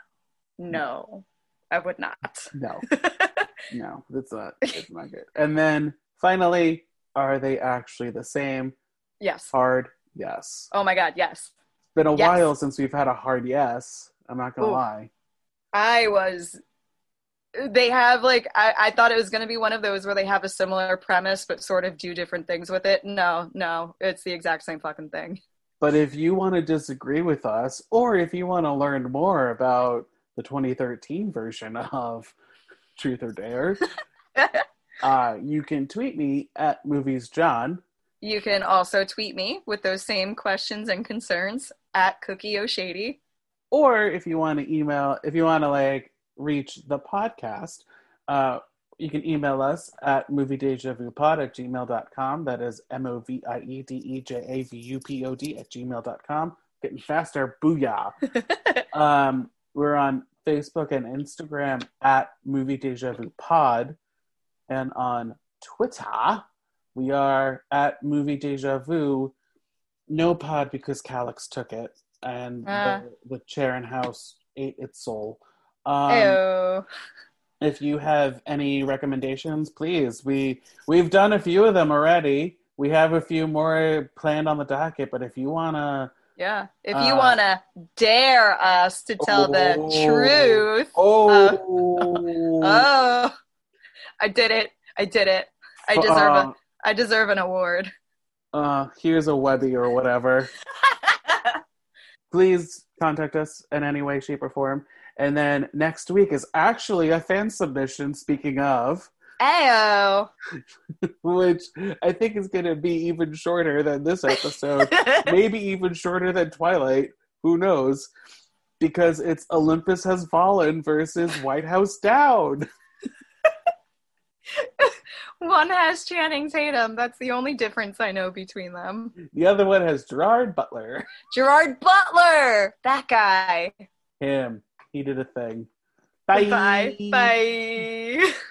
No, I would not. No, no, that's not. That's not good. And then finally, are they actually the same? yes. Hard, yes. Oh my god, yes. It's been a Yes. while since we've had a hard yes. I'm not gonna Ooh. lie. I was. They have like I, I thought it was going to be one of those where they have a similar premise but sort of do different things with it. No, no, it's the exact same fucking thing. But if you want to disagree with us, or if you want to learn more about the 2013 version of Truth or Dare, uh, you can tweet me at Movies John. You can also tweet me with those same questions and concerns at Cookie O'Shady. Or if you want to email, if you want to like reach the podcast, uh, you can email us at moviedejavupod at gmail.com. That is M O V I E D E J A V U P O D at gmail.com. Getting faster. Booyah. Um, we're on Facebook and Instagram at Movie Deja Vu Pod, and on Twitter we are at Movie Deja Vu. No pod because Calix took it, and Ah. the, the Charon house ate its soul. Um, if you have any recommendations, please. We we've done a few of them already. We have a few more planned on the docket, but if you wanna Yeah. If you Uh, want to dare us to tell the Oh. truth. Oh, Oh, I did it. I did it. I deserve uh, a I deserve an award. uh, here's a Webby or whatever. Please contact us in any way, shape, or form. And then next week is actually a fan submission. Speaking of, Ayo. which I think is going to be even shorter than this episode. maybe even shorter than Twilight. Who knows? Because it's Olympus Has Fallen versus White House Down. One has Channing Tatum. That's the only difference I know between them. The other one has Gerard Butler. Gerard Butler! That guy. Him. He did a thing. Bye. Bye.